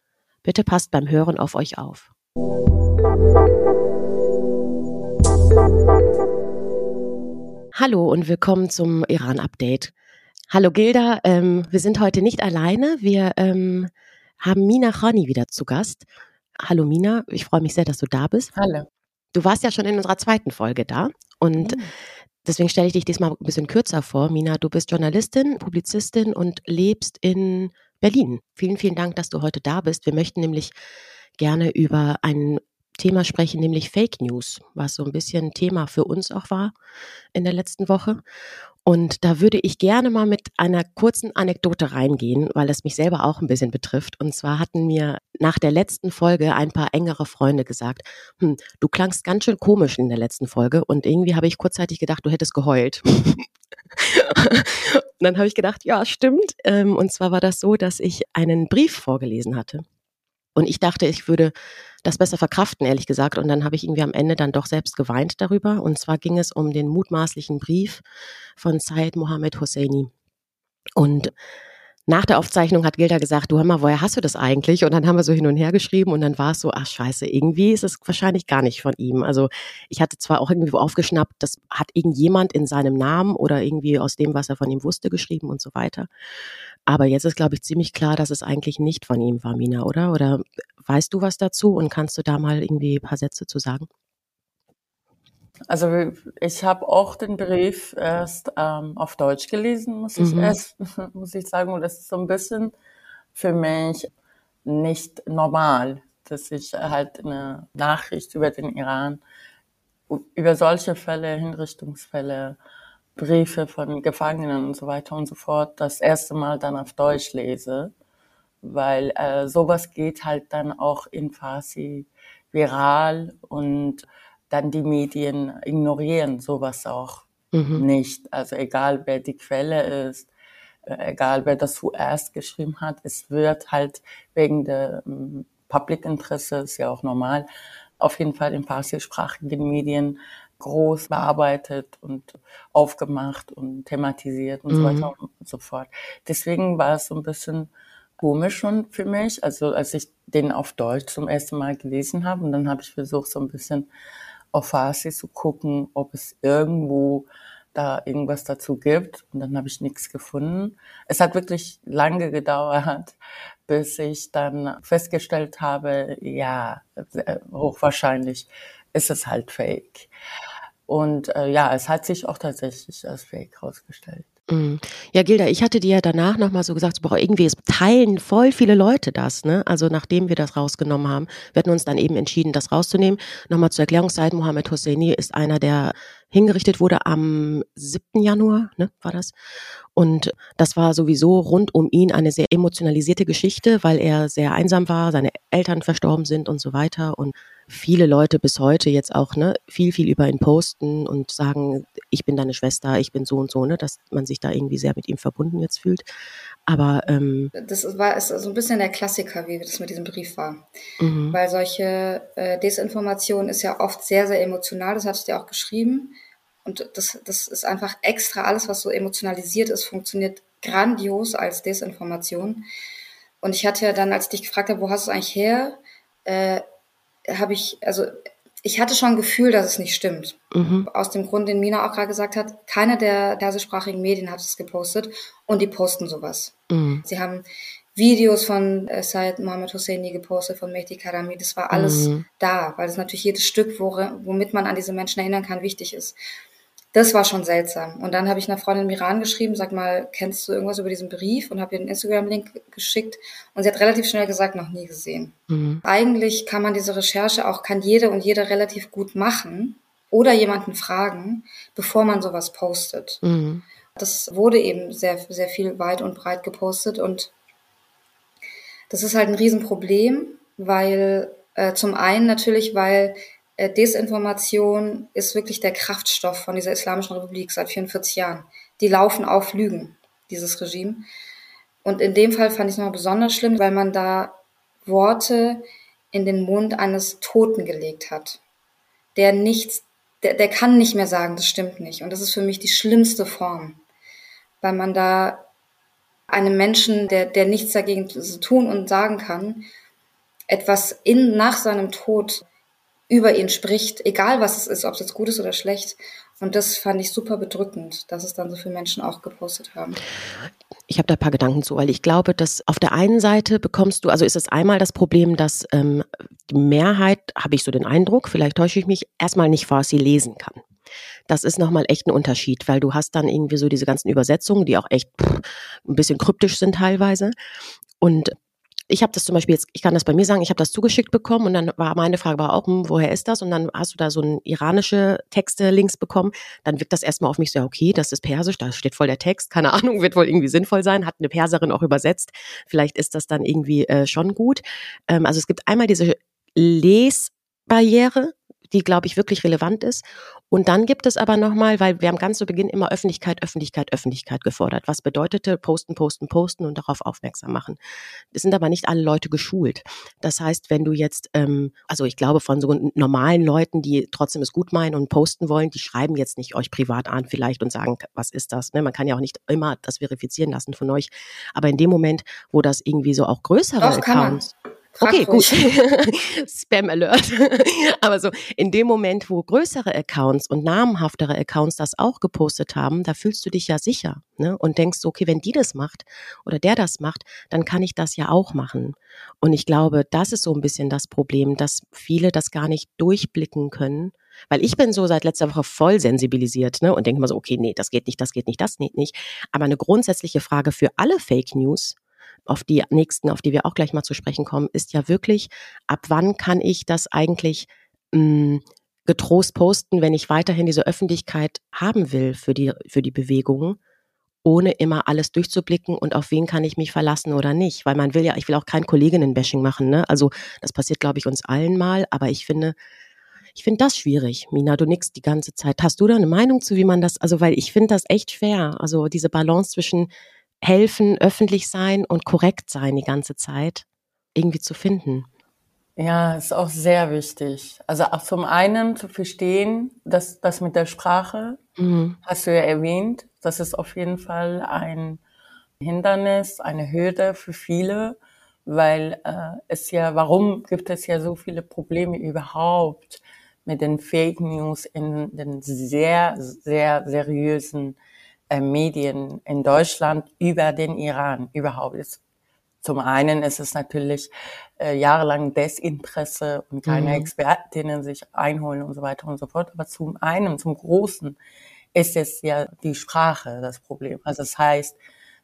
Bitte passt beim Hören auf euch auf. Hallo und willkommen zum Iran-Update. Hallo Gilda, ähm, wir sind heute nicht alleine. Wir ähm, haben Mina Khani wieder zu Gast. Hallo Mina, ich freue mich sehr, dass du da bist. Hallo. Du warst ja schon in unserer zweiten Folge da und mhm. deswegen stelle ich dich diesmal ein bisschen kürzer vor. Mina, du bist Journalistin, Publizistin und lebst in Berlin. Vielen, vielen Dank, dass du heute da bist. Wir möchten nämlich gerne über ein Thema sprechen, nämlich Fake News, was so ein bisschen Thema für uns auch war in der letzten Woche. Und da würde ich gerne mal mit einer kurzen Anekdote reingehen, weil es mich selber auch ein bisschen betrifft. Und zwar hatten mir nach der letzten Folge ein paar engere Freunde gesagt, hm, du klangst ganz schön komisch in der letzten Folge. Und irgendwie habe ich kurzzeitig gedacht, du hättest geheult. und dann habe ich gedacht, ja, stimmt. Ähm, und zwar war das so, dass ich einen Brief vorgelesen hatte. Und ich dachte, ich würde das besser verkraften, ehrlich gesagt. Und dann habe ich irgendwie am Ende dann doch selbst geweint darüber. Und zwar ging es um den mutmaßlichen Brief von Said Mohammed Hosseini. Und nach der Aufzeichnung hat Gilda gesagt, du hör mal, woher hast du das eigentlich? Und dann haben wir so hin und her geschrieben und dann war es so, ach scheiße, irgendwie ist es wahrscheinlich gar nicht von ihm. Also ich hatte zwar auch irgendwie aufgeschnappt, das hat irgendjemand in seinem Namen oder irgendwie aus dem, was er von ihm wusste, geschrieben und so weiter. Aber jetzt ist, glaube ich, ziemlich klar, dass es eigentlich nicht von ihm war, Mina, oder? Oder weißt du was dazu und kannst du da mal irgendwie ein paar Sätze zu sagen? Also ich habe auch den Brief erst ähm, auf Deutsch gelesen, muss ich mhm. erst, muss ich sagen. Und das ist so ein bisschen für mich nicht normal, dass ich halt eine Nachricht über den Iran, über solche Fälle, Hinrichtungsfälle, Briefe von Gefangenen und so weiter und so fort, das erste Mal dann auf Deutsch lese, weil äh, sowas geht halt dann auch in Farsi viral und dann die Medien ignorieren sowas auch mhm. nicht. Also egal wer die Quelle ist, äh, egal wer das zuerst geschrieben hat, es wird halt wegen der ähm, Public Interesse, ist ja auch normal, auf jeden Fall in farsischsprachigen Medien groß bearbeitet und aufgemacht und thematisiert und mhm. so weiter und so fort. Deswegen war es so ein bisschen komisch schon für mich, also als ich den auf Deutsch zum ersten Mal gelesen habe und dann habe ich versucht so ein bisschen auf Farsi zu gucken, ob es irgendwo da irgendwas dazu gibt. Und dann habe ich nichts gefunden. Es hat wirklich lange gedauert, bis ich dann festgestellt habe, ja, hochwahrscheinlich ist es halt fake. Und äh, ja, es hat sich auch tatsächlich als fake herausgestellt. Mhm. Ja, Gilda, ich hatte dir ja danach nochmal so gesagt, boah, irgendwie teilen voll viele Leute das, ne? Also nachdem wir das rausgenommen haben, wir hatten uns dann eben entschieden, das rauszunehmen. Nochmal zur Erklärungszeit, Mohammed Hosseini ist einer, der hingerichtet wurde am 7. Januar, ne, war das. Und das war sowieso rund um ihn eine sehr emotionalisierte Geschichte, weil er sehr einsam war, seine Eltern verstorben sind und so weiter und viele Leute bis heute jetzt auch ne, viel, viel über ihn posten und sagen, ich bin deine Schwester, ich bin so und so, ne, dass man sich da irgendwie sehr mit ihm verbunden jetzt fühlt. Aber ähm, das war ist so ein bisschen der Klassiker, wie das mit diesem Brief war. Mhm. Weil solche äh, Desinformation ist ja oft sehr, sehr emotional, das hatte ich dir auch geschrieben. Und das, das ist einfach extra, alles, was so emotionalisiert ist, funktioniert grandios als Desinformation. Und ich hatte ja dann, als ich dich gefragt habe, wo hast du es eigentlich her, äh, habe ich, also ich hatte schon ein Gefühl, dass es nicht stimmt. Mhm. Aus dem Grund, den Mina auch gerade gesagt hat, keine der persischsprachigen Medien hat es gepostet und die posten sowas. Mhm. Sie haben Videos von äh, Said Mohammed Hosseini gepostet, von Mehdi Karami. Das war alles mhm. da, weil es natürlich jedes Stück, womit man an diese Menschen erinnern kann, wichtig ist. Das war schon seltsam. Und dann habe ich einer Freundin im Iran geschrieben, sag mal, kennst du irgendwas über diesen Brief? Und habe ihr den Instagram-Link geschickt. Und sie hat relativ schnell gesagt, noch nie gesehen. Mhm. Eigentlich kann man diese Recherche auch, kann jede und jeder relativ gut machen oder jemanden fragen, bevor man sowas postet. Mhm. Das wurde eben sehr, sehr viel weit und breit gepostet und das ist halt ein Riesenproblem, weil äh, zum einen natürlich, weil Desinformation ist wirklich der Kraftstoff von dieser Islamischen Republik seit 44 Jahren. Die laufen auf Lügen, dieses Regime. Und in dem Fall fand ich es noch besonders schlimm, weil man da Worte in den Mund eines Toten gelegt hat, der nichts der, der kann nicht mehr sagen, das stimmt nicht. Und das ist für mich die schlimmste Form, weil man da einem Menschen, der, der nichts dagegen tun und sagen kann, etwas in, nach seinem Tod über ihn spricht, egal was es ist, ob es jetzt gut ist oder schlecht. Und das fand ich super bedrückend, dass es dann so viele Menschen auch gepostet haben. Ich habe da ein paar Gedanken zu, weil ich glaube, dass auf der einen Seite bekommst du, also ist es einmal das Problem, dass ähm, die Mehrheit, habe ich so den Eindruck, vielleicht täusche ich mich, erstmal nicht Farsi lesen kann. Das ist nochmal echt ein Unterschied, weil du hast dann irgendwie so diese ganzen Übersetzungen, die auch echt pff, ein bisschen kryptisch sind teilweise. Und ich habe das zum Beispiel jetzt, ich kann das bei mir sagen, ich habe das zugeschickt bekommen und dann war meine Frage war auch, hm, woher ist das? Und dann hast du da so ein iranische Texte links bekommen. Dann wirkt das erstmal auf mich so, okay, das ist Persisch, da steht voll der Text, keine Ahnung, wird wohl irgendwie sinnvoll sein, hat eine Perserin auch übersetzt. Vielleicht ist das dann irgendwie äh, schon gut. Ähm, also es gibt einmal diese Lesbarriere, die, glaube ich, wirklich relevant ist. Und dann gibt es aber nochmal, weil wir am ganz zu Beginn immer Öffentlichkeit, Öffentlichkeit, Öffentlichkeit gefordert. Was bedeutete posten, posten, posten und darauf aufmerksam machen. Es sind aber nicht alle Leute geschult. Das heißt, wenn du jetzt, ähm, also ich glaube von so normalen Leuten, die trotzdem es gut meinen und posten wollen, die schreiben jetzt nicht euch privat an vielleicht und sagen, was ist das? Ne? Man kann ja auch nicht immer das verifizieren lassen von euch. Aber in dem Moment, wo das irgendwie so auch größere Doch, Accounts okay, gut. Spam Alert. Aber so in dem Moment, wo größere Accounts und namhaftere Accounts das auch gepostet haben, da fühlst du dich ja sicher ne? und denkst, okay, wenn die das macht oder der das macht, dann kann ich das ja auch machen. Und ich glaube, das ist so ein bisschen das Problem, dass viele das gar nicht durchblicken können. Weil ich bin so seit letzter Woche voll sensibilisiert ne, und denke mal so, okay, nee, das geht nicht, das geht nicht, das geht nicht. Aber eine grundsätzliche Frage für alle Fake News auf die nächsten, auf die wir auch gleich mal zu sprechen kommen, ist ja wirklich, ab wann kann ich das eigentlich mh, hm, getrost posten, wenn ich weiterhin diese Öffentlichkeit haben will für die, für die Bewegung, ohne immer alles durchzublicken und auf wen kann ich mich verlassen oder nicht. Weil man will ja, ich will auch kein Kolleginnen-Bashing machen, ne? Also das passiert, glaube ich, uns allen mal, aber ich finde, ich finde das schwierig. Mina, du nix die ganze Zeit. Hast du da eine Meinung zu, wie man das, also weil ich finde das echt schwer. Also diese Balance zwischen helfen, öffentlich sein und korrekt sein die ganze Zeit irgendwie zu finden. Ja, ist auch sehr wichtig. Also auch zum einen zu verstehen, dass das mit der Sprache, mhm. hast du ja erwähnt, das ist auf jeden Fall ein Hindernis, eine Hürde für viele, weil äh, es ja, warum gibt es ja so viele Probleme überhaupt mit den Fake News in den sehr, sehr seriösen Medien in Deutschland über den Iran überhaupt ist. Zum einen ist es natürlich äh, jahrelang Desinteresse und keine mhm. Expertinnen sich einholen und so weiter und so fort. Aber zum einen, zum Großen ist es ja die Sprache das Problem. Also das heißt,